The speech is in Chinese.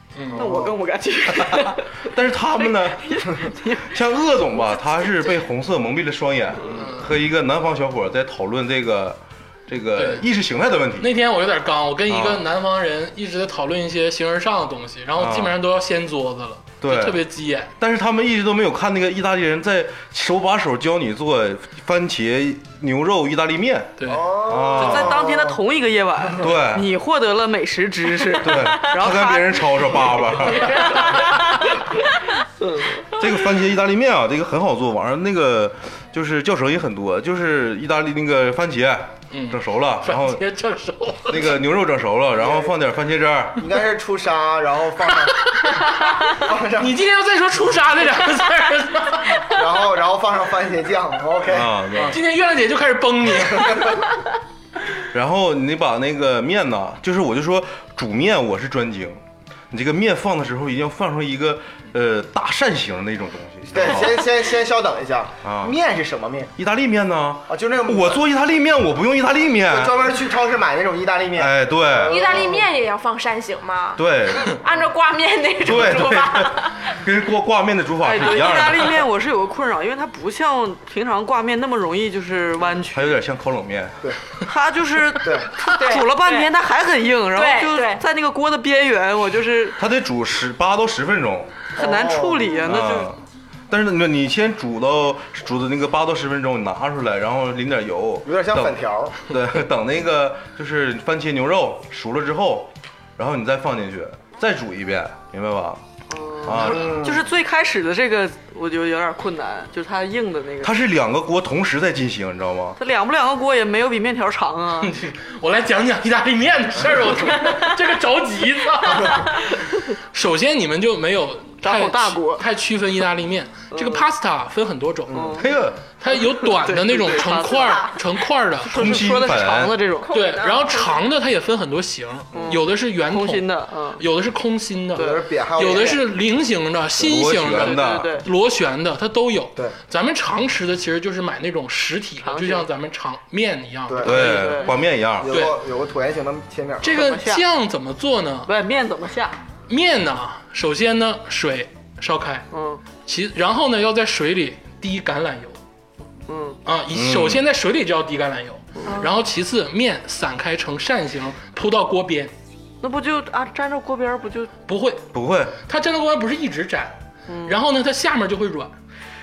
那 我更不敢去。但是他们呢，像鄂总吧，他是被红色蒙蔽了双眼，和一个南方小伙在讨论这个这个对意识形态的问题。那天我有点刚，我跟一个啊南方人一直在讨论一些形而上的东西，然后基本上都要掀桌子了，嗯对就特别急眼。但是他们一直都没有看那个意大利人在手把手教你做番茄牛肉意大利面对，啊，在当天的同一个夜晚，对 你获得了美食知识，对，然后他跟他别人吵吵叭叭。 这个番茄意大利面啊，这个很好做，网上那个就是教程也很多，就是意大利那个番茄整熟了，然 后直接正手。 那个牛肉整熟了，然后放点番茄汁儿。应该是出沙，然后放上，放上，你今天要再说“出杀”这两个字儿，然后然后放上番茄酱，OK，啊，对今天月亮姐就开始崩你。然后你把那个面呢，就是我就说煮面我是专精，你这个面放的时候一定要放上一个呃大扇形那种东西。对，啊先先先稍等一下啊面是什么面意大利面呢？啊？就那个我做意大利面，我不用意大利面。专门去超市买那种意大利面，哎，对意大利面也要放扇形吗？，对按照挂面那种对 说 对法。，跟挂挂面的煮法哎，是对，一意样大利的，面我是有个困扰，因为它不像平常挂面那么容易就是弯曲 它，有点像烤冷面。它就是对它煮了半天它还很硬，然后对就对在那个锅的边缘，我就是它得煮十八到十分钟，很难处理啊，那啊就。但是你你先煮到煮的那个八到十分钟，你拿出来，然后淋点油，有点像等粉条。对，等 那个就是番茄牛肉熟了之后，然后你再放进去，再煮一遍，明白吧？嗯啊，就是最开始的这个我就有点困难，就是它硬的那个，它是两个锅同时在进行，你知道吗？它两不两个锅也没有比面条长 啊。我来讲讲意大利面的事儿，我 操这个着急操！ 首先，你们就没有炸太好大区锅嗯太区分意大利面。这个 pasta 分很多种，哎呀，它有短的那种对对对成块儿、成块儿的，就空是心说的是粉长的这种，对，然后长的它也分很多型，有的是圆空筒心的，嗯，有的是空心的，有的是扁，还有的扁是菱形的、心螺形旋的对。的对对，螺旋的，它都有。对，咱们常吃的其实就是买那种实体的，常就吃像咱们常面一样。对对，挂面一样，有个有个椭圆形的切面，这个怎么下酱怎么做呢？不是面怎么下？面呢，首先呢，水烧开，嗯其然后呢，要在水里滴橄榄油嗯，啊，一嗯首先在水里就要滴橄榄油，然后其次面散开成扇形，铺到锅边，那不就啊粘着锅边儿不就？不会，不会，它粘到锅边不是一直粘，嗯然后呢，它下面就会软，